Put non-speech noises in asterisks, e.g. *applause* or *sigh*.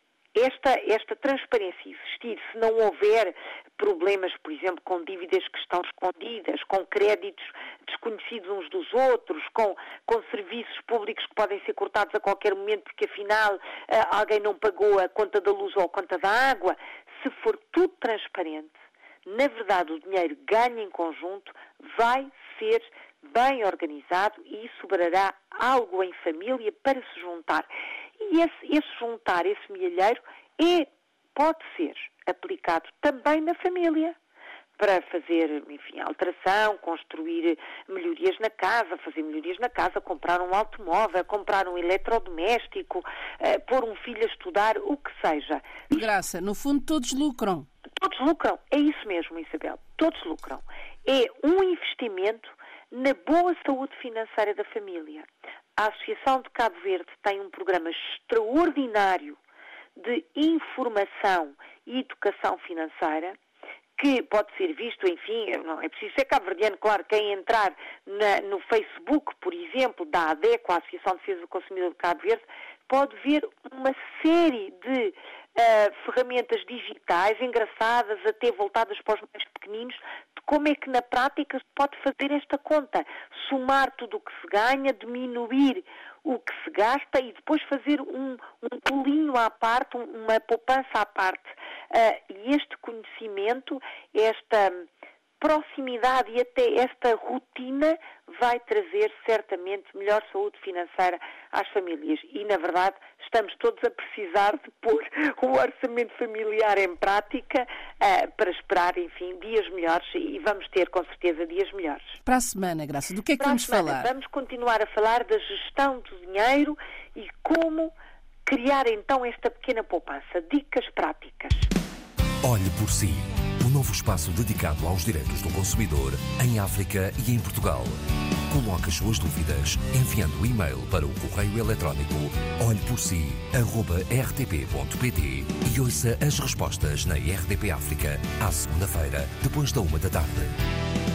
esta, esta transparência existir, se não houver problemas, por exemplo, com dívidas que estão escondidas, com créditos desconhecidos uns dos outros, com, com serviços públicos que podem ser cortados a qualquer momento porque afinal eh, alguém não pagou a conta da luz ou a conta da água, se for tudo transparente, na verdade o dinheiro ganho em conjunto vai ser bem organizado e sobrará algo em família para se juntar. E esse, esse juntar, esse milheiro, é, pode ser aplicado também na família para fazer, enfim, alteração, construir melhorias na casa, fazer melhorias na casa, comprar um automóvel, comprar um eletrodoméstico, uh, pôr um filho a estudar, o que seja. Graça, no fundo todos lucram. todos lucram. É isso mesmo, Isabel. Todos lucram. É um investimento na boa saúde financeira da família. A Associação de Cabo Verde tem um programa extraordinário de informação e educação financeira que pode ser visto, enfim, não é preciso ser cabo-verdiano, claro, quem entrar na, no Facebook, por exemplo, da ADECO, a Associação de Defesa do Consumidor de Cabo Verde, pode ver uma série de uh, ferramentas digitais engraçadas, até voltadas para os mais pequeninos, de como é que na prática se pode fazer esta conta. Somar tudo o que se ganha, diminuir o que se gasta e depois fazer um, um pulinho à parte, uma poupança à parte. Uh, e este conhecimento, esta proximidade e até esta rotina vai trazer certamente melhor saúde financeira às famílias. E, na verdade, estamos todos a precisar de pôr o *laughs* orçamento familiar em prática uh, para esperar, enfim, dias melhores e vamos ter, com certeza, dias melhores. Para a semana, Graça, do que é que para vamos semana, falar? Vamos continuar a falar da gestão do dinheiro e como criar então esta pequena poupança. Dicas práticas. Olhe por si novo espaço dedicado aos direitos do consumidor em África e em Portugal. Coloque as suas dúvidas enviando o e-mail para o correio eletrónico olheporsi.rtp.pt e ouça as respostas na RDP África à segunda-feira, depois da uma da tarde.